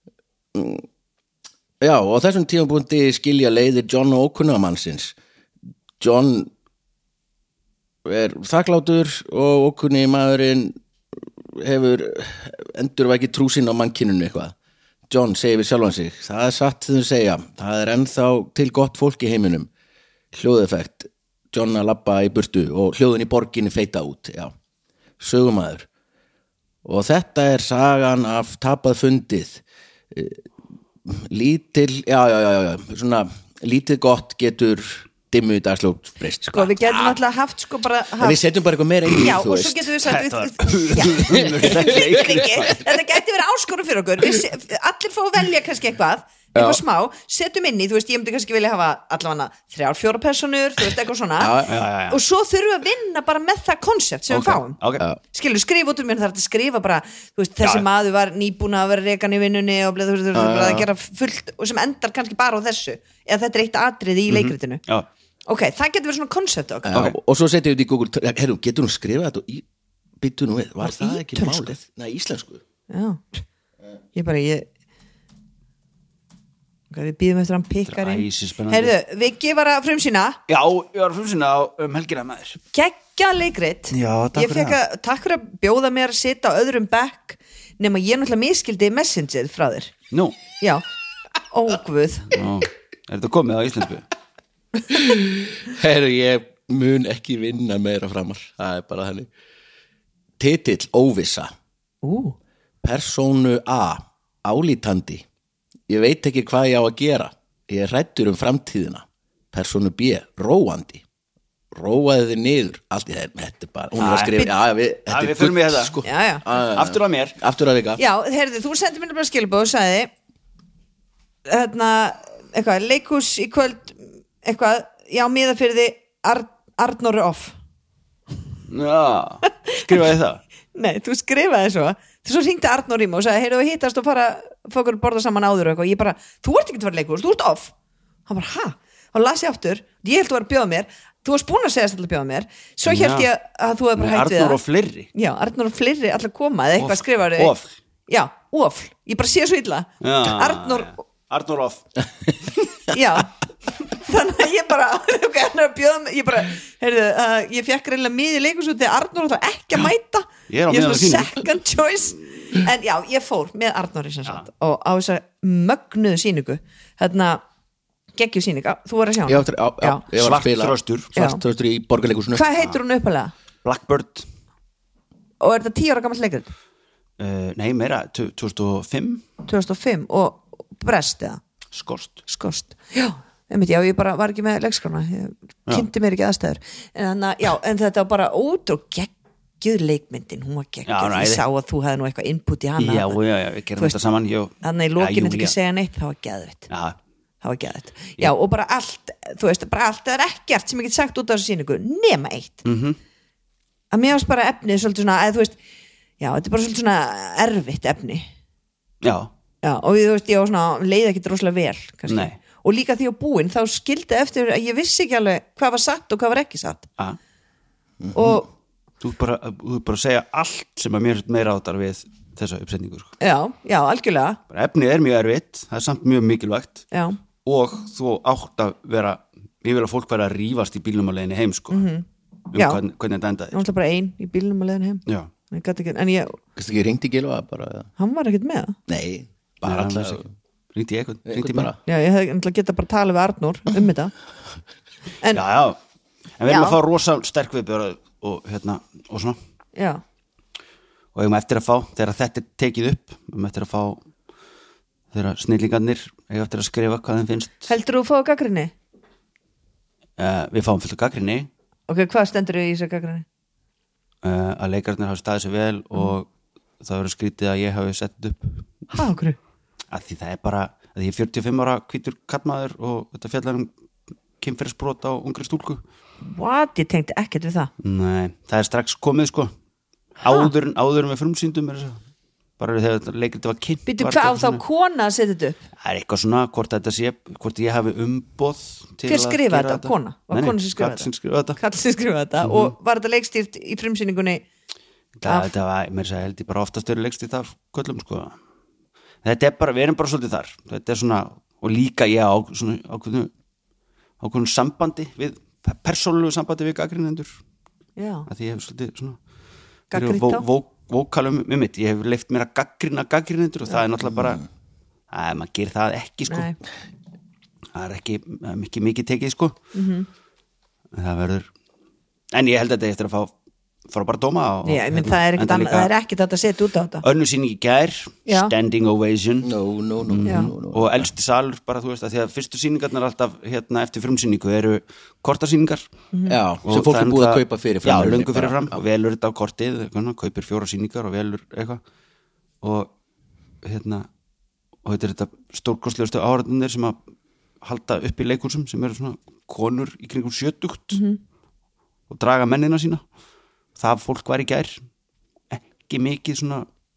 Mm, já, og á þessum tímabundi skilja leiðir John og ókunna mannsins John er þakklátur og okkunni maðurinn hefur endurvækið trúsinn á mannkinunu eitthvað John segir við sjálfan sig það er satt þeim segja, það er ennþá til gott fólk í heiminum hljóðeffekt, John að labba í burtu og hljóðin í borginni feita út já, sögumæður og þetta er sagan af tapað fundið Eh, lítil, já, já, já, já, já svona, lítið gott getur dimmu í dagslót breyst sko, við getum alltaf haft sko bara En við haft, setjum bara eitthvað meira inn í, já, þú og svo veist getum við sagt við, já, Ekki. þetta gæti verið áskorum fyrir okkur Við se- allir fá að velja kannski eitthvað eitthvað smá, setjum inn í, þú veist, ég myndi kannski vilja hafa allavega þrjár, fjóra personur þú veist, eitthvað svona og svo þurfum við að vinna bara með það konsept sem við fáum ok, skilur skrifa út úr mér, það er hægt að skrifa bara þú veist, þessi maður var nýbúna að vera rekan í vinnunni og bleið, þú veist, þú veist, bara að gera fullt og sem endar kannski bara á þessu eða þetta er eitt atrið Mhm. í leikritinu já, ok, það getur verið svona konsept okkar Já, og svo setjum við þetta í Google Herru, getur hún skrifað þetta og í byttu nú við, var það ekki ítölsku? málið? Nei, íslensku já, ég bara ég ok, við býðum eftir að hann pikkar Þetta er inn æsispennandi. herðu, Viki var að frumsýna já, ég var fyrir sinna á um helgina maður geggja leikrit Já, takk ég fyrir fekk að, takk fyrir að bjóða mér að sita á öðrum bekk nema ég náttúrulega miskildi messengerið frá þér nú, já, ógvöð nú, er þetta komið á íslensku Herru, ég mun ekki vinna meira framar það er bara þannig Titill óvissa ú, Persónu A Álítandi Ég veit ekki hvað ég á að gera Ég er rættur um framtíðina Persónu B Róandi Róaði þið niður Allt í þeir, þetta er bara Hún er að Æ, skrifa Já, við, Já, þetta við er förum í gull, þetta. sko. já, Ah, já aftur á mér Aftur að vika Já, heyrðu, þú sendir mér bara skilbóð og sagði hérna, eitthvað, leikhús í kvöld eitthvað, já, miða fyrir því Ar Arnóru off já, skrifaði það Nei, þú skrifaði svo þú svo ringdi Arnór í mig og sagði, heyrðu, við hittast og fara fókur borða saman áður og eitthvað ég bara, þú ert ekki að fara í leikhús, þú ert off hann bara, ha? Hann las ég aftur, ég held þú var að bjóða mér þú varst búin að segja þetta að bjóða mér svo held Já. ég að þú hefði bara hætt við Arnur það. og fleiri Já, Arnur og fleiri allir koma eða eitthvað Ofl, skrifar ofl. Já, ofl, ég bara sé svo illa Já, Arnur, já. Arnur off já Þannig að ég bara, ok, hann er að bjóða mig ég bara, heyrðu, uh, ég fekk reyna miði leikus út þegar Arnur ætlar ekki að mæta Ég er á er meðan svona þínum. second choice En já, ég fór með Arnur sem sagt og á þessa mögnuðu síningu hérna, geggju síningu á, þú var að sjá Ég hana var aftur- á- á- ég var að svart spila- þröstur Svart þröstur í borgarleikusinu Hvað heitir hún uppalega? Blackbird Og er þetta 10 ára gammal leikur? uh, nei meira, tu- 2005 2005 og brest eða? skorst skost já, einmitt, já, ég bara var ekki með leikskrána ég kynnti mér ekki aðstæður en, þannig að- já, en þetta var bara út og geggjuð leikmyndin, hún var Já, hún geggjuð var ég æði. sá að þú hefði nú eitthvað input í hana já, já, já, við Þú gerum veist, þetta saman ég, þannig í lokinu þetta Júlía. ekki segja neitt, það var geðvitt já, það var geðvitt, já og bara allt þú veist, bara allt, það er ekkert sem ég get sagt út af þessu síningu nema eitt -hmm. Mhm. að mér varst bara efnið svolítið svona, eða þú veist já, þetta er bara svolítið svona erfitt efni já, Já, og ég, þú veist, ég var svona leiði ekkit rosalega vel kannski. Nei. og líka því að búinn þá skildi eftir að ég vissi ekki alveg hvað var satt og hvað var ekki satt já Mhm. og þú ert bara, þú ert bara að segja allt sem að mér meira átar við þessa uppsetningu sko. já, já, algjörlega bara efnið er mjög erfitt, það er samt mjög mikilvægt já, og þú átt að vera ég vil að fólk vera að rífast í bílnum á leiðinni heim sko, um Mhm. Já. hvern, hvernig þetta ég endaði var bara ein í bílnum að leiðin heim já, en, ekki, en ég, Kannski ekki ringdi Gilva bara eða? hann var ekkit með Nei, bara Nei, alltaf hann vissi ringdi ég eitthvað, ringdi Ringdi ég bara bara já, ég hefði náttúrulega getað bara talað við Arnór um þetta já, já, en við erum Já. að fá rosa sterk viðbjörð og hérna, og svona já, og eigum eftir að fá, þegar þetta er tekið upp eigum eftir að fá þegar snillingarnir eigum eftir að skrifa hvað þeim finnst heldur þú að fáið gaggrinni? uh, við fáum fullt af gaggrinni ok, hvað stendur í þessu gaggrinni? uh, að leikarnir hafi staðið sér vel Mhm. og það verður skrítið að ég hafi sett þetta upp ha, okkur, að því það er bara, að því ég er 45 ára hvítur kallmaður og þetta fjallar um kynferðisbrot á ungri stúlku what, ég tengdi ekkert við það Nei, það er strax komið sko áður, en- áður en við frumsýndum er þess að- bara þegar leikriti var kynnt býttu var hvað á þetta þá svona- kona að setja þetta upp? Það er eitthvað svona, hvort þetta sé hvort ég hafi umboð til Hver að skrifaði gera þetta? Kona? Var Nei, nei, kona sem skrifaði karl þetta? sem skrifaði þetta Karl sem skrifaði þetta Mhm. og var þetta leikstýrt í frumsýningunni Það, þetta var, mér sagði held ég bara oftast eru leikst í það köllum sko þetta er bara, við erum bara svolítið þar þetta er svona, og líka ég á svona ákveðnu, ákveðnu sambandi við persónulegu sambandi við gaggrinendur Já. að því ég hef svolítið svona Gagnrýnt vó, þá? vó, vókalum um mitt, ég hef leift mér að gaggrina gaggrinendur og það er náttúrulega bara að maður gerir það ekki sko Nei. það er ekki það er mikið mikið tekið sko mm Mhm. -hmm. það verður en ég held að þetta eigi eftir að fá fara bara dóma og, Já, ég menn, það er ekkit annað- það er ekkit hægt að setja út á þetta önnu sín í gær, Já. standing ovation no, no, no, Mm. Já. no, no, no. og elsti salur bara þú veist að því að fyrstu síningarnar alltaf hérna eftir frumsýningu eru kortasýningar Já, Og sem fólk það er búið að náttúrulega- kaupa fyrir já, löngu fyrir fram, og velur þetta á kortið hvernig, kaupir fjóra síningar og velur eitthvað og hérna og þetta er þetta stórkostlegustu áhörðunir sem að halda upp í leikursum sem eru svona konur í kringum sjötugt og draga mennina sína það fólk var í gær ekki mikið svona